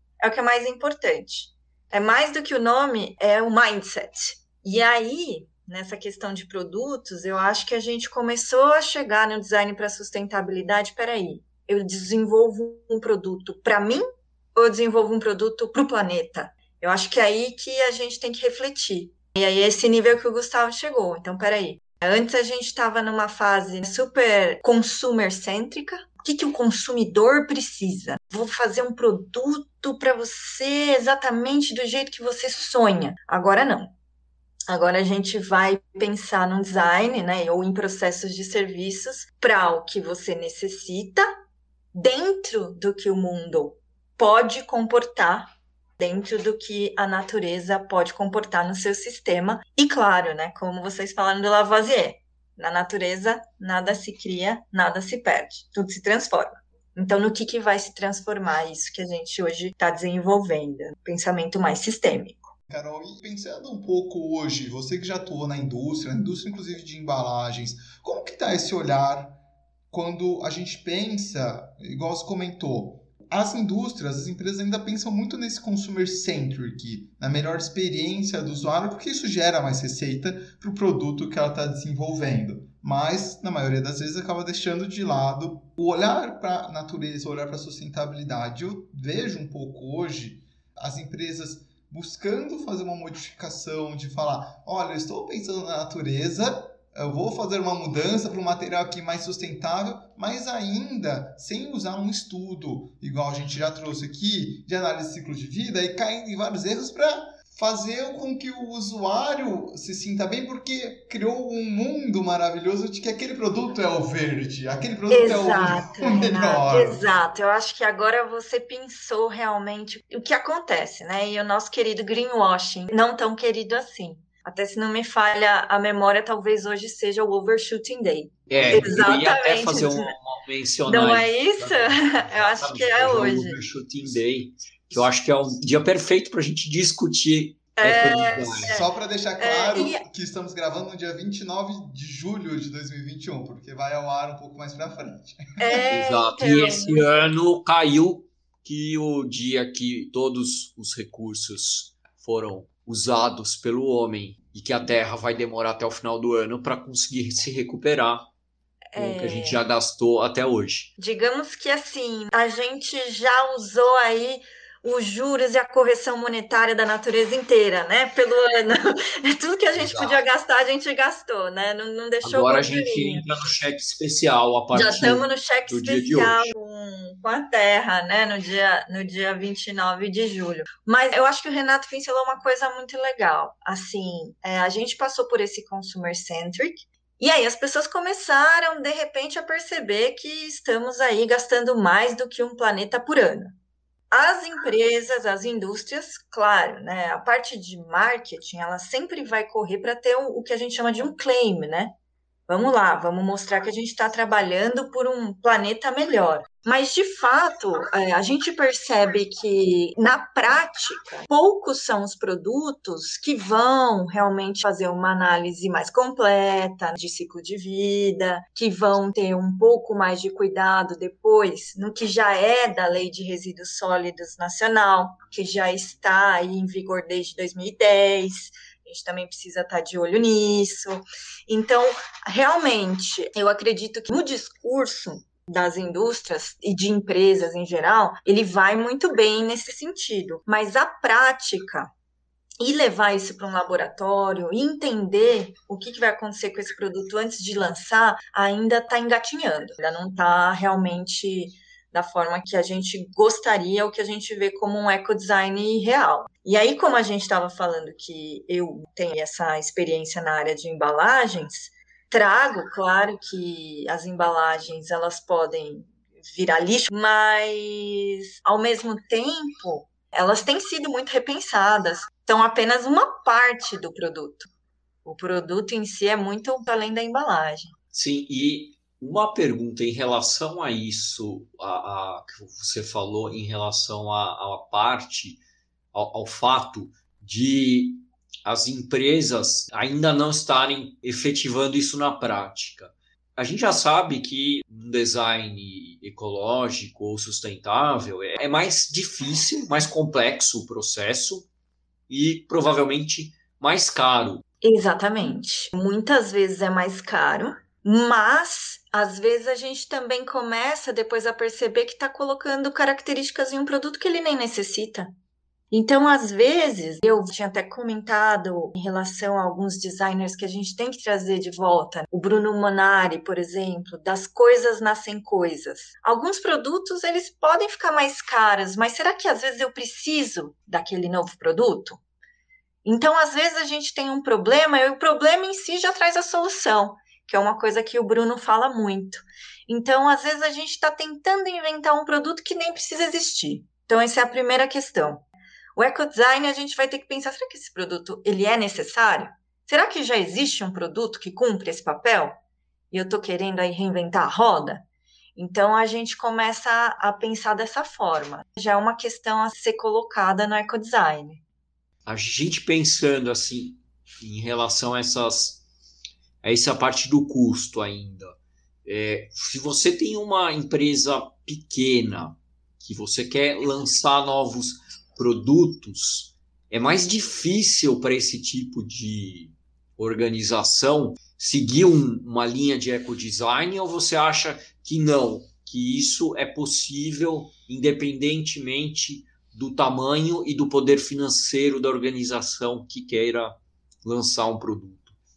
é o que é mais importante. É mais do que o nome, é o mindset. E aí, nessa questão de produtos, eu acho que a gente começou a chegar no design para sustentabilidade. Peraí, eu desenvolvo um produto para mim ou eu desenvolvo um produto para o planeta? Eu acho que é aí que a gente tem que refletir. E aí, esse nível que o Gustavo chegou. Então, peraí, Antes a gente estava numa fase super consumer-cêntrica. O que, que o consumidor precisa? Vou fazer um produto para você exatamente do jeito que você sonha. Agora não. Agora a gente vai pensar no design, né, ou em processos de serviços para o que você necessita dentro do que o mundo pode comportar, dentro do que a natureza pode comportar no seu sistema. E claro, né, como vocês falaram do Lavoisier, na natureza nada se cria, nada se perde, tudo se transforma. Então, no que, que vai se transformar isso que a gente hoje está desenvolvendo? Pensamento mais sistêmico. Carol, e pensando um pouco hoje, você que já atuou na indústria, na indústria inclusive de embalagens, como que está esse olhar quando a gente pensa, igual você comentou, as indústrias, as empresas ainda pensam muito nesse consumer centric, na melhor experiência do usuário, porque isso gera mais receita para o produto que ela está desenvolvendo. Mas, na maioria das vezes, acaba deixando de lado o olhar para a natureza, o olhar para a sustentabilidade. Eu vejo um pouco hoje as empresas buscando fazer uma modificação de falar, olha, eu estou pensando na natureza, eu vou fazer uma mudança para um material aqui mais sustentável, mas ainda sem usar um estudo, igual a gente já trouxe aqui, de análise de ciclo de vida, e caindo em vários erros para fazer com que o usuário se sinta bem, porque criou um mundo maravilhoso de que aquele produto é o verde, aquele produto exato, é o, o melhor. exato, eu acho que agora você pensou realmente o que acontece, né? E o nosso querido greenwashing, não tão querido assim. Até se não me falha a memória, talvez hoje seja o Overshooting Day. É, Exatamente. eu ia até fazer um, um mencionar. Não é isso? Eu acho que é hoje. O Overshooting Day que eu acho que é um dia perfeito para a gente discutir é, é, Só para deixar é, claro é, e... que estamos gravando no dia 29 de julho de 2021, porque vai ao ar um pouco mais para frente. É, Exato. Então... E esse ano caiu que o dia que todos os recursos foram usados pelo homem e que a Terra vai demorar até o final do ano para conseguir se recuperar o que a gente já gastou até hoje. Digamos que assim, a gente já usou aí os juros e a correção monetária da natureza inteira, né? Pelo ano. Tudo que a gente Exato. podia gastar, a gente gastou, né? Não, não deixou Agora a gente entra no cheque especial a partir Já estamos no cheque especial com, com a Terra, né? No dia, no dia 29 de julho. Mas eu acho que o Renato pincelou uma coisa muito legal. Assim, é, a gente passou por esse consumer centric, e aí as pessoas começaram, de repente, a perceber que estamos aí gastando mais do que um planeta por ano. As empresas, as indústrias, claro, né? A parte de marketing, ela sempre vai correr para ter o, o, que a gente chama de um claim, né? Vamos lá, vamos mostrar que a gente está trabalhando por um planeta melhor. Mas, de fato, é, a gente percebe que, na prática, poucos são os produtos que vão realmente fazer uma análise mais completa de ciclo de vida, que vão ter um pouco mais de cuidado depois no que já é da Lei de Resíduos Sólidos Nacional, que já está aí em vigor desde 2010 a gente também precisa estar de olho nisso. Então, realmente, eu acredito que no discurso das indústrias e de empresas em geral, ele vai muito bem nesse sentido. Mas a prática e levar isso para um laboratório entender o que, que, vai acontecer com esse produto antes de lançar ainda está engatinhando, ainda não está realmente da forma que a gente gostaria, o que a gente vê como um ecodesign real. E aí, como a gente estava falando que eu tenho essa experiência na área de embalagens, trago, claro que as embalagens elas podem virar lixo, mas ao mesmo tempo elas têm sido muito repensadas. São apenas uma parte do produto. O produto em si é muito além da embalagem. Sim, e uma pergunta em relação a isso, a, a que você falou em relação à parte, ao, ao fato de as empresas ainda não estarem efetivando isso na prática. A gente já sabe que um design ecológico ou sustentável é mais difícil, mais complexo o processo e provavelmente mais caro. Exatamente. Muitas vezes é mais caro, mas às vezes a gente também começa depois a perceber que está colocando características em um produto que ele nem necessita. Então, às vezes, eu tinha até comentado em relação a alguns designers que a gente tem que trazer de volta. O Bruno Monari, por exemplo, das coisas nascem coisas. Alguns produtos, eles podem ficar mais caros, mas será que às vezes eu preciso daquele novo produto? Então, às vezes a gente tem um problema e o problema em si já traz a solução, que é uma coisa que o Bruno fala muito. Então, às vezes a gente está tentando inventar um produto que nem precisa existir. Então, essa é a primeira questão. O ecodesign a gente vai ter que pensar, será que esse produto ele é necessário? Será que já existe um produto que cumpre esse papel? E eu estou querendo aí reinventar a roda? Então a gente começa a, pensar dessa forma. Já é uma questão a ser colocada no ecodesign. A gente pensando assim em relação a essas a essa parte do custo ainda. É, se você tem uma empresa pequena que você quer lançar novos produtos, é mais difícil para esse tipo de organização seguir um, uma linha de ecodesign ou você acha que não, que isso é possível independentemente do tamanho e do poder financeiro da organização que queira lançar um produto